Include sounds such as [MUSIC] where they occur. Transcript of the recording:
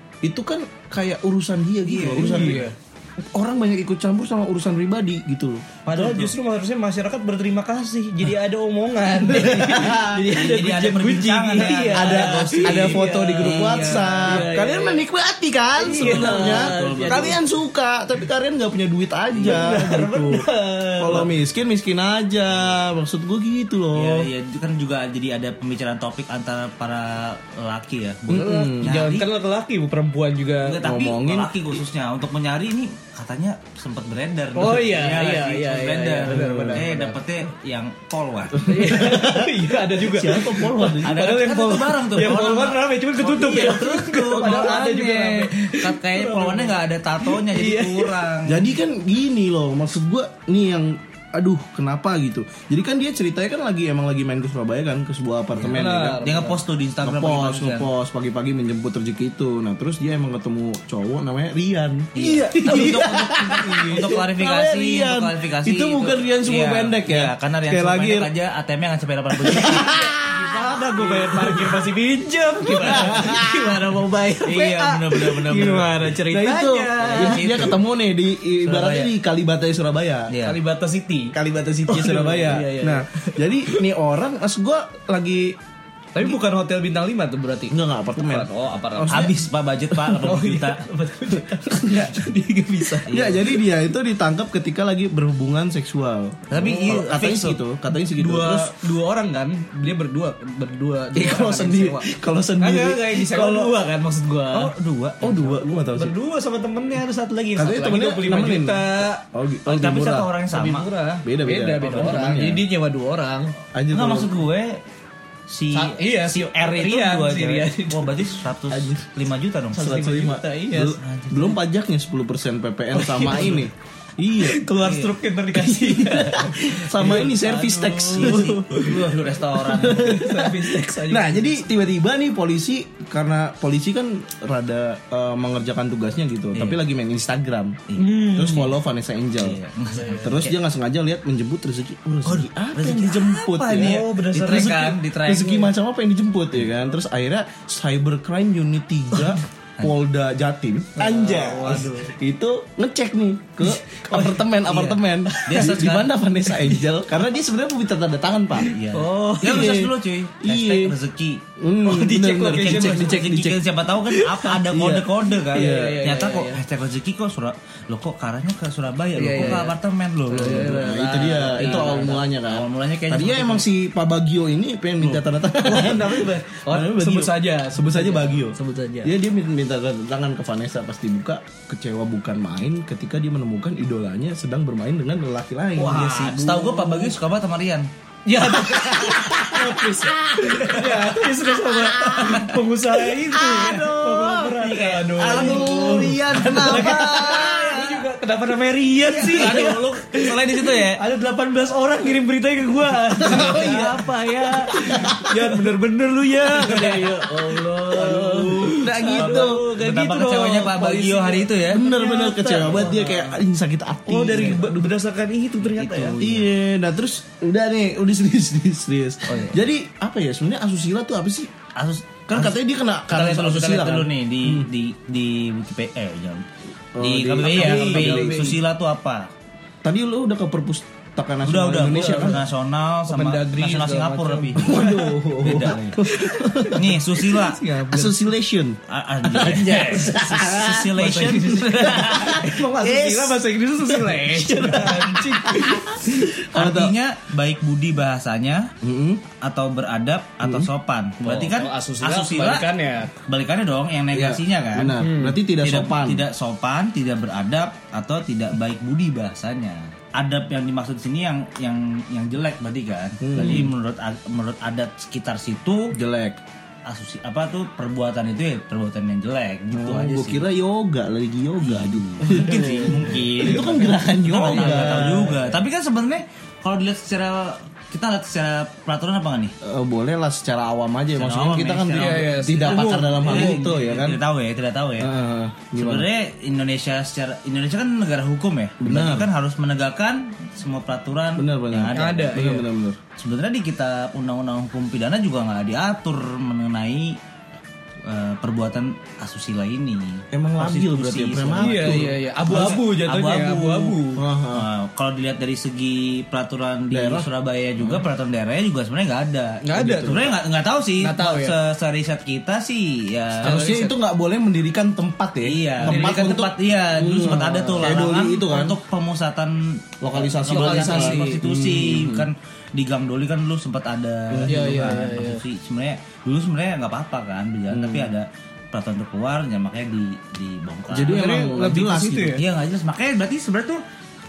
itu kan kayak urusan dia gitu, loh, urusan dia. orang banyak ikut campur sama urusan pribadi gitu loh. Padahal justru harusnya masyarakat berterima kasih. Jadi ada omongan. jadi ada Jadi ada gujian-gujian. perbincangan ya. Iya. ada ada foto di grup Iya. WhatsApp. Iya, iya, kalian iya. menikmati kan sebenarnya. betul, betul. Kalian suka, tapi kalian nggak punya duit aja gitu. Kalau miskin miskin aja. Maksud gue gitu loh. Iya, iya, itu kan juga jadi ada pembicaraan topik antara para laki ya. Nyari- Jangan kan laki-laki, perempuan juga. Enggak, tapi ngomongin- laki khususnya untuk mencari ini katanya sempat beredar. Oh, iya, Ya, iya, sempat iya, iya, beredar. iya, benar, benar, eh benar. dapetnya yang polwan. [LAUGHS] Iya ada juga. Siapa polwan? Ada Padahal yang Iya, yang polwan- barang tuh. yang polwan rame, cuman ketutup ya. Iya, ketutup. [LAUGHS] Padahal ada Polwannya. juga rame. Kat- Kayaknya Eh, polwannya nggak ada tatonya jadi [LAUGHS] kurang. Jadi kan gini loh, maksud gua nih yang aduh kenapa gitu. Jadi kan dia ceritanya kan lagi emang lagi main ke Surabaya kan ke sebuah apartemen ya, kan. Dia ngepost tuh di Instagram Ngepost, pagi-pagi kan. ngepost pagi-pagi menjemput rezeki itu. Nah terus dia emang ketemu cowok namanya Rian. [LAUGHS] Iya. Tapi untuk, untuk, untuk klarifikasi, Namanya Rian. untuk klarifikasi Itu bukan Rian semua iya, pendek ya? iya, karena Rian Sekali semua lagi- pendek aja ATM-nya nggak sampai 80 juta. Ada gue bayar parkir masih pinjam. Gimana mau bayar? Iya, benar-benar benar. Gimana Nah ceritanya? itu, iya. Jadi dia ketemu nih di ibaratnya di Kalibata Surabaya. Gitu. [LAUGHS] Iya. Kalibata City. Kalibata City Surabaya. iya, iya. Nah, jadi nih orang mas gua lagi Tapi bukan hotel bintang 5 tuh berarti. enggak enggak apartemen. Oh, apartemen. Habis Pak budget [LAUGHS] Pak 80 iya, juta. [LAUGHS] Enggak, dia nggak bisa. iya. Ya, jadi dia itu ditangkap ketika lagi berhubungan seksual. Tapi Oh, iya, katanya fix tuh. segitu, katanya segitu. Dua Terus dua orang kan, dia berdua berdua. Iya, kalau dua orang yang sendiri- sewa. kalau sendiri- Enggak, enggak yang disewa kalau- dua kan maksud gua. Oh, dua. oh dua, gua gak tahu sih. berdua sama temennya ada satu lagi Katanya satu lagi temennya 25 nemenin. juta Oh, gitu. Oh, Tapi lebih satu murah. orang yang lebih sama. murah Beda, beda. beda, beda Oh, orang temennya. jadi dia nyewa dua orang Anjir, Enggak bro. maksud gue si Sa- iya, si R itu Rian, dua si cewek. Rian. Wah, berarti 105 juta dong. 105. juta, iya. Bel- belum pajaknya 10% Oh, PPN sama ini. Iya, keluar struk yang dikasih Iya. [LAUGHS] sama ini service tax. Lu [LAUGHS] restoran. service tax aja Nah, jadi tiba-tiba nih polisi karena polisi kan rada eh, mengerjakan tugasnya gitu, Iya. tapi lagi main Instagram. Hmm. Terus follow Vanessa Angel. Iya, Terus dia nggak sengaja lihat menjemput rezeki. Oh, rezeki apa yang dijemput apa ya? nih? Oh, Di berdasarkan rezeki, kan, di track. rezeki macam apa yang dijemput ya kan? Terus akhirnya Cybercrime Unit [LAUGHS] 3 Polda Jatim Oh, Anjay Itu ngecek nih Ke apartemen Apartemen iya. Dia Di- Di search kan? mana Vanessa Angel Karena dia sebenarnya mau minta tanda tangan pak Iya. Oh, ya lu iya. search dulu cuy. Hashtag Iya. rezeki. Oh, Hmm, dicek bener-bener. location, Dicek, dicek, Rezeki dicek. kan siapa tahu kan apa ada kode-kode kan. Iya, iya, iya, Nyata iya, kok iya. hashtag rezeki kok Surab lo kok karahnya ke Surabaya, lo Iya, kok iya, ke iya. apartemen lo. lo. Nah, itu dia, itu awal mulanya kan. Awal mulanya gitu. Hmm. kayaknya Tadinya seperti emang si Pak Bagio ini pengen minta tanda [LAUGHS] tangan. Oh, [LAUGHS] Namanya sebut Bagio. saja Sebut saja Bagio. sebut saja Dia dia minta minta tanda tangan ke Vanessa pas dibuka kecewa bukan main ketika dia menemukan idolanya sedang bermain dengan lelaki lain. Dia Wah, Iya, sibuk. setahu gue Pak Bagus suka banget sama Rian. ya [LAUGHS] please ya please terus sama pengusaha itu aduh Iya. aduh Aduh, Rian kenapa? Lu juga kenapa namanya Rian sih? Iya. Aduh, lu mulai di situ ya. Ada 18 orang kirim beritanya ke [LAUGHS] gua. Oh, iya. Apa ya? Ya bener-bener lu ya. Ya Allah. Nah gitu. Betapa kecewanya Pak Bagio hari itu ya. Bener-bener kecewa banget dia kayak "Anjing, sakit hati. Oh dari berdasarkan itu ternyata ya. Iya, nah terus udah nih, udah [LAUGHS] serius, serius, serius. Oh, iya. Jadi apa ya sebenarnya asusila tuh apa sih? Asus Kan katanya dia kena kita karena lihat dulu, kita asusila lihat dulu kan. nih di di di Wikipedia eh jangan. di di- KBBI ya, KBBI. KBBI. Susila tuh apa? Tadi lu udah ke perpustakaan Udah nasional udah Indonesia gua kan? nasional sama Kemendagri nasional segala Singapura macam. lebih. Beda nih. Nih Susila. Iya. Association. A- Anjay. Susilation. Emang asusila bahasa Inggris itu selection. Artinya baik budi bahasanya atau beradab atau sopan. Berarti kan kebalikannya. Balikannya dong yang negasinya kan. Iya. Benar. Berarti tidak, sopan. tidak sopan, tidak beradab atau tidak baik budi bahasanya. Adab yang dimaksud di sini yang yang yang jelek berarti kan. Jadi menurut a- menurut adat sekitar situ jelek. asusi apa tuh perbuatan itu ya perbuatan yang jelek gitu Oh, aja gue sih. kira yoga lagi yoga aduh. [LAUGHS] mungkin sih, mungkin. Itu kan gerakan Nggak tahu- yoga. nggak tahu juga. Tapi kan sebenarnya kalau dilihat secara kita lihat secara peraturan apa nggak nih? Eh, boleh lah secara awam aja maksudnya awam kita ya, kan secara tidak, awam. tidak Umum. pakar dalam hal Iya, itu ya kan. Tidak tahu ya, tidak tahu ya. Eh, gimana? Sebenarnya Indonesia secara Indonesia kan negara hukum ya. Benar. Berarti kan harus menegakkan semua peraturan Benar benar. yang ada. iya. Yang ada. Benar benar benar. Sebenarnya di kitab undang-undang hukum pidana juga nggak diatur mengenai eh, perbuatan asusila ini. Emang labil Prostitusi, berarti ya, istilahnya. prematur. Iya iya iya, abu-abu jatuhnya, abu-abu. Aha. Nah, kalau dilihat dari segi peraturan di Daerah. Surabaya juga peraturan daerahnya juga sebenarnya nggak ada. Gitu. Nggak ada tuh. Sebenarnya nggak nggak tahu sih. Nggak tahu ya. Se- Seriset kita sih ya. Harusnya itu nggak boleh mendirikan tempat ya. Iya, Tempat Pendidikan untuk tempat iya dulu Hmm. sempat ada tuh Kayak larangan Doli itu kan. untuk pemusatan Lokalisasi. Hmm. lokalisasi Lokalisasi. prostitusi kan di Gang Doli kan dulu sempat Hmm. ada Iya, gitu iya, kan, iya, iya. prostitusi sebenarnya dulu sebenarnya nggak apa-apa kan berjalan Hmm. tapi ada peraturan terkeluar ya makanya di dibongkar Jadi Sebenarnya emang nggak lebih ke jelas situ gitu. ya? Iya nggak jelas makanya berarti sebenarnya tuh